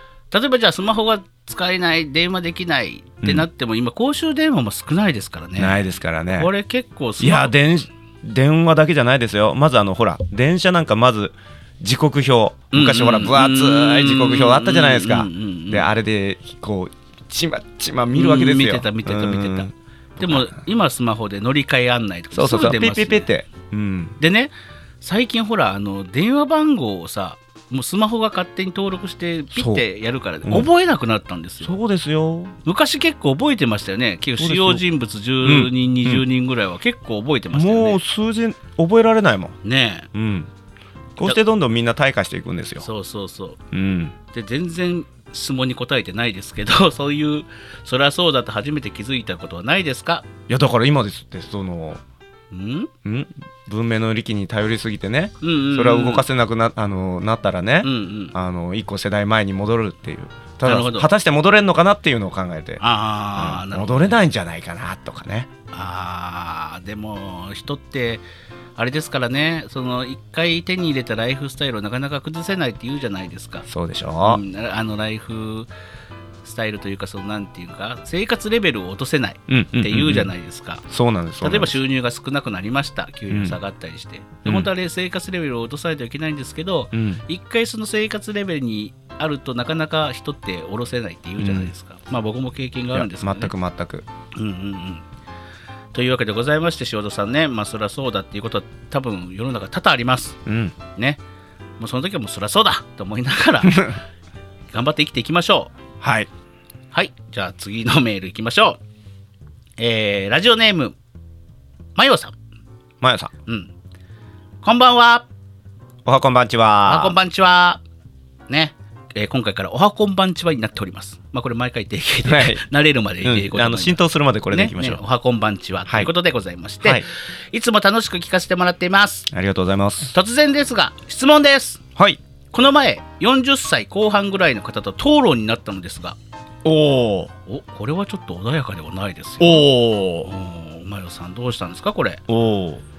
例えばじゃあスマホが使えない、電話できないってなっても、今、公衆電話も少ないですからね。ないですからね。これ結構スいマホや電電話だけじゃないですよまずあのほら電車なんかまず時刻表昔うんほうんら分厚い時刻表あったじゃないですうかんうんうんであれでこうちまちま見るわけですようん見てた、見てた、見てうたん。でも今、スマホで乗り換え案内とかそうそうそうすぐピ出まッすピよッピッってうんでね、最近ほら、あの電話番号をさ、もうスマホが勝手に登録してピッてやるから、うん覚えなくなったんですよ。そうですよ昔結構覚えてましたよね結構そ主うですよ要人物10人、うん20人ぐらいは結構覚えてましたよねもう数字覚えられないもんねうんこうしてどんどんみんな退化していくんですえよそうそうそううんで全然質問に答えてないですけど そういうそりゃそうだと初めて気づいたことはないですかいやだから今ですってそのうんん文明の利器に頼りすぎてねうんうんうんそれは動かせなくなあのなったらね、うんうんああの一個世代前に戻るっていうたなるほだど果たして戻れるのかなっていうのを考えて、あー、うんなるほど戻れないんじゃないかなとかねあーでも人ってあれですからねその一回手に入れたライフスタイルをなかなか崩せないって言うじゃないですかそうでしょ、うんあのライフスタイルというかそのなんていうか生活レベルを落とせないっうん、て言うじゃないいですか、そうなんですそう例なえんばです収入が少なくなりました給料下がったりして、で本当はね生活レベルを落とさないといけないんですけど、うん一回その生活レベルにあるとなかなか人って下ろせないって言うじゃないですか、まあ僕も経験があるんですけいど、やね、全く全くうんうんうんというわけでございまして塩田さんねまあそりゃそうだっていうことは多分世の中多々ありますうんねもうその時はもうそりゃそうだと思いながら 頑張って生きていきましょうはいはい、じゃあ次のメールいきましょう。えーラジオネーム、まよさん。まやさんうん。こんばんは。おはこんばんちおははこんばんちは。ね。えー今回からおはこんばんちはになっております。まあこれ毎回定型で、はい 慣れるまでうん英語で、あの浸透するまでここれでいきましょう、ねねおはこんばんちはということでございまして、はいい、つも楽しく聞かせてもらっています。ありがとうございます突然ですが、質問です。はいこの前、40歳後半ぐらいの方と討論になったのですが、おーおこれはちょっと穏やかではないですよ。おーうんマヨさんどうしたんですかこれおー